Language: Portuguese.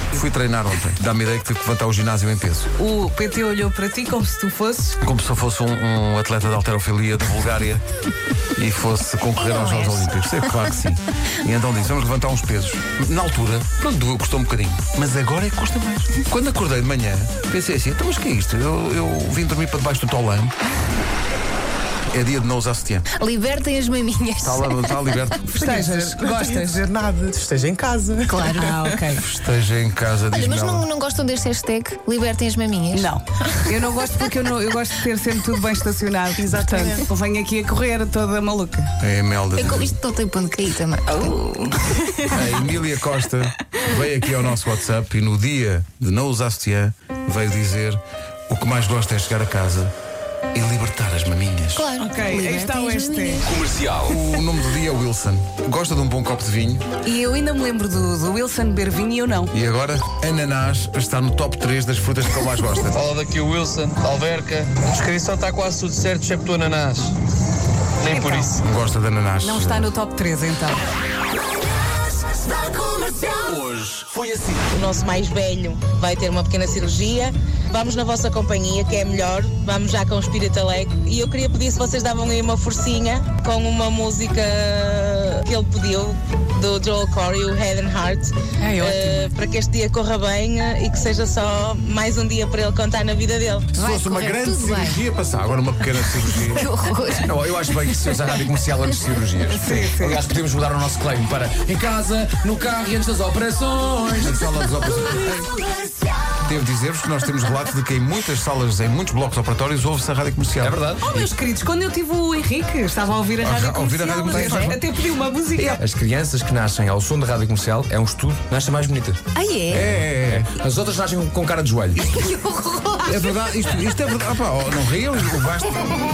Fui treinar ontem. Dá-me a ideia que tive que levantar o ginásio em peso. É O PT olhou para ti como se tu fosses. Como se eu fosse um, um atleta de alterofilia da Bulgária e fosse concorrer aos Jogos Olímpicos. É claro que sim. E então disse, vamos levantar uns pesos. Na altura, pronto, doeu, custou um bocadinho. Mas agora é que custa mais. Quando acordei de manhã, pensei assim, então mas que é isto? Eu, eu vim dormir para debaixo do tolão. É dia de não usar sutiã. Libertem as maminhas. Está lá, está liberto. Festejas, gostas. dizer nada, esteja em casa. Claro. Ah, ok. Esteja em casa, Olha, diz-me mas ela. não, não gostam deste hashtag? Libertem as maminhas. Não. Eu não gosto porque eu, não- eu gosto de ter sempre tudo bem estacionado. Exatamente. Portanto, venho aqui a correr toda maluca. É a Melda. É como isto não tem ponto de cair um também. A Emília Costa veio aqui ao nosso WhatsApp e no dia de não usar sutiã veio dizer o que mais gosta é chegar a casa e libertar as maminhas. Claro. Ok, aí está o Libertem as hashtag. maminhas. Comercial. O nome do dia é Wilson. Gosta de um bom copo de vinho E eu ainda me lembro do, do Wilson Bervinho e eu não. e agora ananás está no top 3 das frutas que ele mais gosta. Fala daqui o Wilson, da Alverca. A descrição está quase tudo certo, excepto o ananás. Nem Então. por isso. Gosta de ananás. Não está no top 3, então. Hoje foi assim. O nosso mais velho vai ter uma pequena cirurgia. Vamos na vossa companhia, que é melhor. Vamos já com o Espírito Alegre. E eu queria pedir se vocês davam aí uma forcinha com uma música que ele pediu, do Joel Corey, o Head and Heart. Ai, ótimo. Eh, para que este dia corra bem eh, e que seja só mais um dia para ele contar na vida dele. Se Vai fosse uma correr grande tudo bem. cirurgia, passar agora uma pequena cirurgia. Que horror. Não, eu acho bem que se usa a rádio comercial antes de cirurgias. Aliás, podemos mudar o nosso claim para em casa, no carro e antes das operações. Em sala dos operações. Devo dizer-vos que nós temos relatos de que em muitas salas, em muitos blocos operatórios, ouve-se a rádio comercial. É verdade. Oh, meus queridos, quando eu tive o Henrique, estava a ouvir a Ah, rádio a ouvir a comercial. rádio comercial. mas Até pedi uma música. As crianças que nascem ao som da rádio comercial, é um estudo, nascem mais bonitas. Ah, é? É. As outras nascem com cara de joelho. Que horror. É verdade, isto, isto é verdade. Ah, pá, oh, não riam, o Vasco